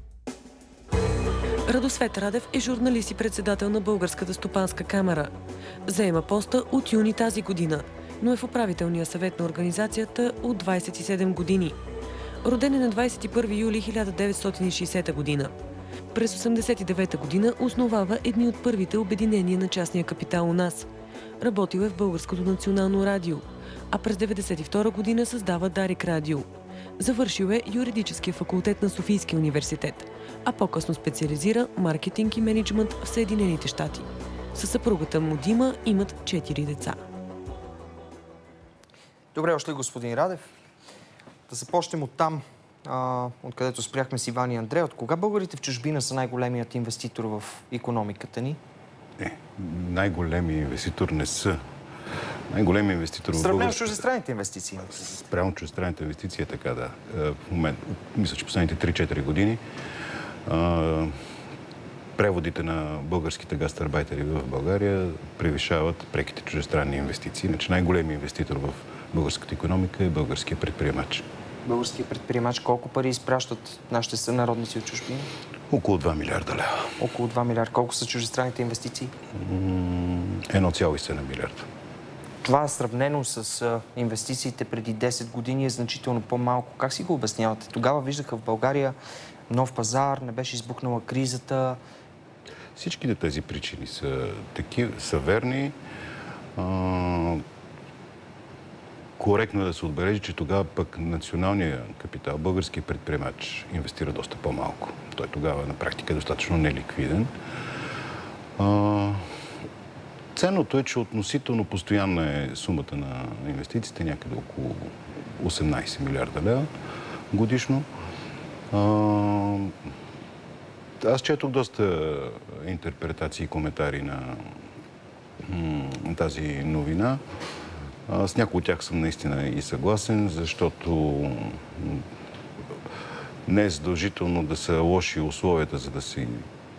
Радосвет Радев е журналист и председател на Българската стопанска камера. Заема поста от юни тази година, но е в управителния съвет на организацията от 27 години. Роден е на 21 юли 1960 година. През 1989 година основава едни от първите обединения на частния капитал у нас. Работил е в Българското национално радио, а през 1992 година създава Дарик Радио. Завършил е юридическия факултет на Софийския университет – а по-късно специализира маркетинг и менеджмент в Съединените щати. Със съпругата му Дима имат четири деца. Добре, още господин Радев. Да започнем от там, откъдето спряхме с Иван и Андрея. От кога българите в чужбина са най-големият инвеститор в економиката ни? Не, най-големи инвеститор не са. Най-големи инвеститор в Сравнено с чуждестранните инвестиции. Спрямо чуждестранните инвестиции е така, да. Е, в момент, мисля, че последните 3-4 години преводите на българските гастарбайтери в България превишават преките чужестранни инвестиции. Иначе най-големи инвеститор в българската економика е българския предприемач. Българския предприемач колко пари изпращат нашите сънародници от чужбина? Около 2 милиарда лева. Около 2 милиарда. Колко са чужестранните инвестиции? 1,7 милиарда. Това сравнено с инвестициите преди 10 години е значително по-малко. Как си го обяснявате? Тогава виждаха в България нов пазар, не беше избухнала кризата. Всичките тези причини са, таки, са верни. А, коректно е да се отбележи, че тогава пък националният капитал, българският предприемач, инвестира доста по-малко. Той тогава на практика е достатъчно неликвиден. А, ценното е, че относително постоянна е сумата на инвестициите, някъде около 18 милиарда лева годишно. Аз четох доста интерпретации и коментари на тази новина. С някои от тях съм наистина и съгласен, защото не е задължително да са лоши условията, за да, си,